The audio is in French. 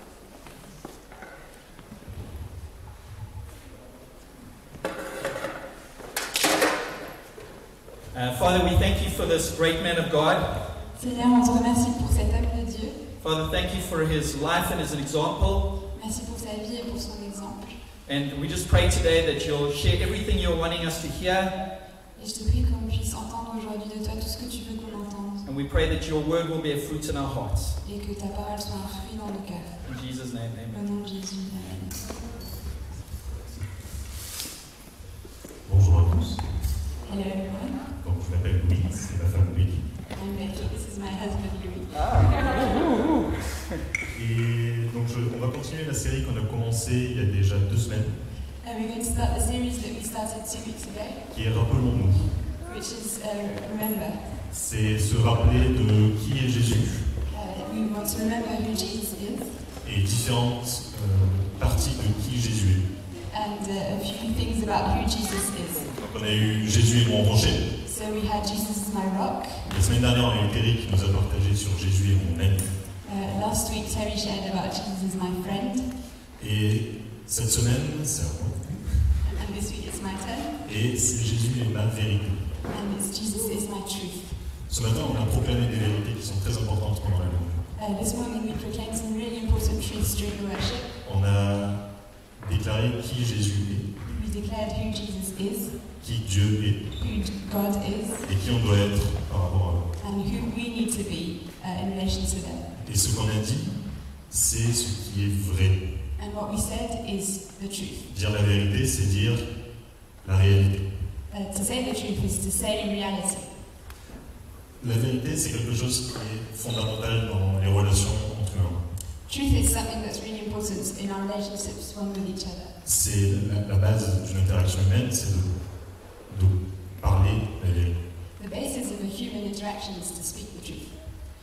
Uh, Father, we thank you for this great man of God. Seigneur, on te remercie pour cet homme de Dieu. Father, thank you for his life and his example. Merci pour sa vie et pour son exemple. And we just pray today that you'll share everything you're wanting us to hear. Et je te prie qu'on puisse entendre aujourd'hui de toi tout ce que tu veux qu'on entende And we pray that your word will bear fruit in our hearts. et que ta parole soit un fruit dans nos cœurs. In Jesus' name, amen. Au nom de Jésus. Amen. Bonjour à tous, Hello everyone. donc je m'appelle Louis, c'est ma femme Louis, I'm Becky. This is my husband Louis. et donc je- on va continuer la série qu'on a commencée il y a déjà deux semaines, And we're going to start a series that we started two weeks ago, qui est Rappelons-nous. which is uh, Remember. C'est se rappeler de qui est Jésus Uh, we want to remember who Jesus is et différentes euh, parties de qui Jésus est. and uh, a few things about who Jesus is. Donc on a eu Jésus et mon rocher, So we had Jesus is my rock. la semaine dernière on a eu Terry qui nous a partagé sur Jésus et mon ami, Uh, last week Terry shared about Jesus is my friend. et cette semaine c'est à moi, And this week it's my turn, et c'est Jésus et ma vérité. and it's Jesus is my truth. Ce matin on a proclamé des vérités qui sont très importantes pendant la langue. Uh, this morning we proclaimed some really important truths during worship. On a déclaré qui Jésus est, We declared who Jesus is, qui Dieu est who God is, et qui on doit être par rapport and who we need to be uh, in relation to à them. eux. Et ce qu'on a dit, c'est ce qui est vrai. And what we said is the truth. Dire la vérité, c'est dire la réalité. Uh, to say the truth is to say reality. La vérité, c'est quelque chose qui est fondamental dans les relations entre humains. Truth is something that's really important in our relationships one with each other. C'est la, la base d'une interaction humaine, c'est de, de parler la vérité. The basis of a human interaction is to speak the truth.